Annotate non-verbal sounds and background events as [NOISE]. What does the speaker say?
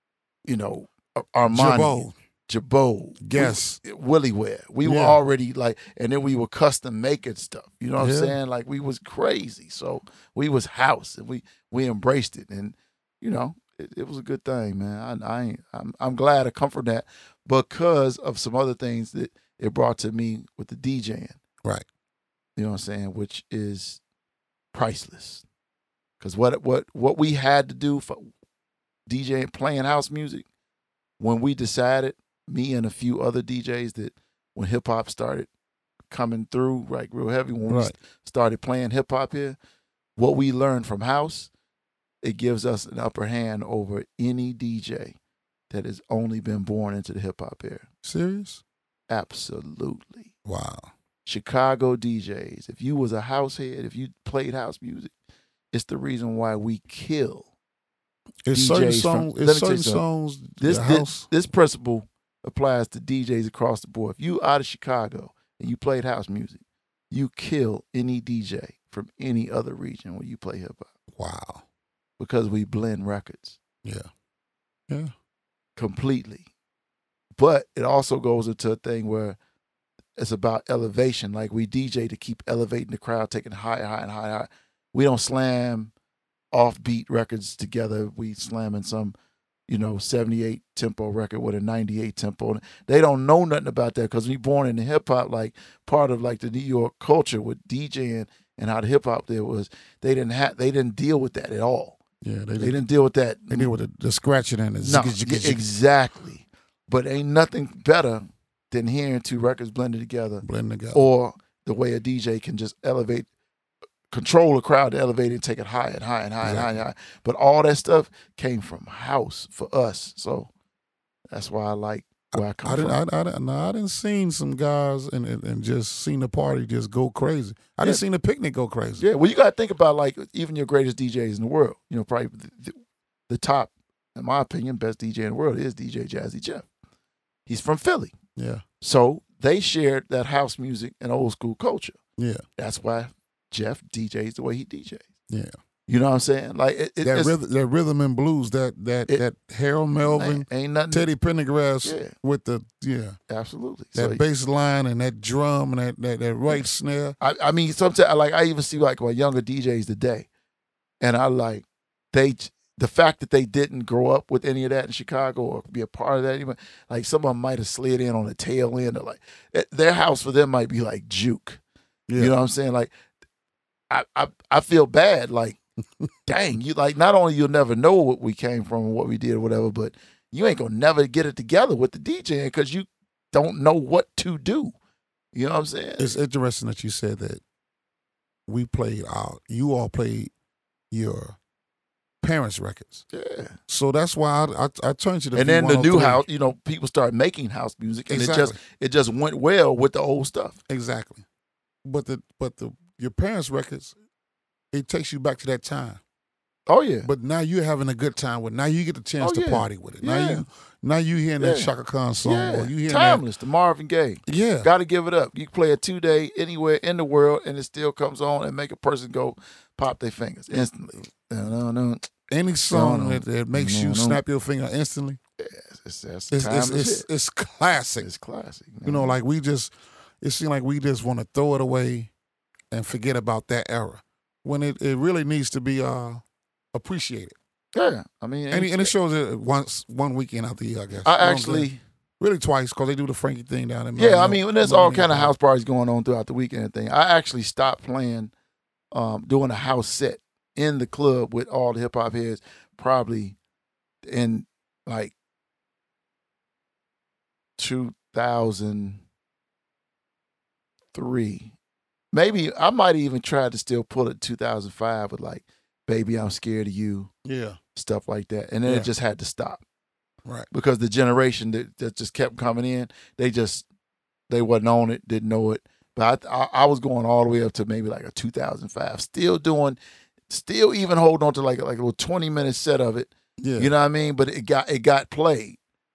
you know, Ar- Armani, Jabot, Jabot, Guess. we, Willie Wear. We were Yeah. already like, and then we were custom making stuff. You know what Yeah. I'm saying? Like we was crazy, so we was house, and we we embraced it, and you know, it, it was a good thing, man. I, I ain't, I'm I'm glad I come from that because of some other things that it brought to me with the DJing. Right. You know what I'm saying? Which is priceless. Cause what what what we had to do for DJing playing house music, when we decided, me and a few other DJs that when hip hop started coming through like real heavy, when we Right. s- started playing hip hop here, what we learned from house, it gives us an upper hand over any DJ that has only been born into the hip hop era. Serious? Absolutely. Wow. Chicago DJs, if you was a house head, if you played house music, it's the reason why we kill. It's certain DJs from- songs. let me It's tell you certain songs. This the this, house. this principle applies to DJs across the board. If you out of Chicago and you played house music, you kill any DJ from any other region where you play hip hop Wow. because we blend records Yeah. Yeah. completely. But it also goes into a thing where it's about elevation. Like we DJ to keep elevating the crowd, taking high, high, and high, high. We don't slam offbeat records together. We slamming some, you know, 78 tempo record with a 98 tempo. And They don't know nothing about that because we born in the hip hop, like part of like the New York culture with DJing and how the hip hop there was. They didn't have, they didn't deal with that at all. Yeah. They, They did. didn't deal with that They did with the, the scratching and the no, zigga, zigga, yeah, zigga, exactly. But ain't nothing better than hearing two records blended together, blending together. or the way a DJ can just elevate, control the crowd to elevate and take it high and high and high and high and high. But all that stuff came from house for us, so that's why I like where I come I from. didn't. I, I didn't. No, I didn't seen some guys and, and and just seen the party just go crazy. I Yeah. didn't seen the picnic go crazy. yeah, well, you got to think about like even your greatest DJs in the world. You know, probably the, the top, in my opinion, best DJ in the world is DJ Jazzy Jeff. He's from Philly. Yeah. So they shared that house music and old school culture. Yeah. That's why Jeff DJs the way he DJs. Yeah. You know what I'm saying? Like it, it, that it's- rhythm, that rhythm and blues, that that It- that Harold Melvin, ain't, ain't nothing. Teddy Pendergrass Yeah, with the yeah absolutely. that So, bass line and that drum and that that, that right Yeah. snare. I, I mean, sometimes like I even see like my younger DJs today, and I like they the fact that they didn't grow up with any of that in Chicago or be a part of that even like some of them might have slid in on the tail end or like eh, their house for them might be like juke. Yeah. You know what I'm saying? Like, I I, I feel [LAUGHS] bad. Like, dang, you like not only you'll never know what we came from and what we did or whatever, but you ain't gonna never get it together with the DJ because you don't know what to do. You know what I'm saying? It's interesting that you said that. We played out. You all played your parents' records, yeah. so that's why I I, I turned to the And then the new V103. house, you know, people start making house music, and Exactly. it just it just went well with the old stuff. Exactly. But the but the your parents' records, it takes you back to that time. Oh yeah, But now you're having a good time with. it. Now you get the chance Oh, to yeah. party with it. Yeah. Now you now you hearing that Yeah. Shaka Khan song yeah. or you hearing Timeless, the Marvin Gaye. that yeah Got to give it up. You can play a two day anywhere in the world, and it still comes on and make a person go pop their fingers instantly. Dun-dun-dun. any song No, no. that, that makes No, you no. snap your finger instantly. Yes, it's It's that's it's timeless it's, shit. it's classic. It's classic. you know, like we just it seems like we just want to throw it away and forget about that era when it, it really needs to be uh appreciated. yeah. I mean, And, it- and it it's- shows it once one weekend out the year, I guess. You know what I I'm saying? actually, Really twice because they do the Frankie thing down in yeah. I Miami. mean, when there's all Miami. kind of house parties going on throughout the weekend and thing, I actually stopped playing, um, doing a house set in the club with all the hip hop heads, probably in like 2003. Maybe I might even try to still pull it 2005 with like "Baby, I'm Scared of You." Yeah, stuff like that. And then Yeah. it just had to stop. Right. Because the generation that, that just kept coming in, they just they wasn't on it, didn't know it. But I, I I was going all the way up to maybe like a 2005, still doing, still even holding on to like like a little 20 minute set of it Yeah. You know what I mean? But it got it got played.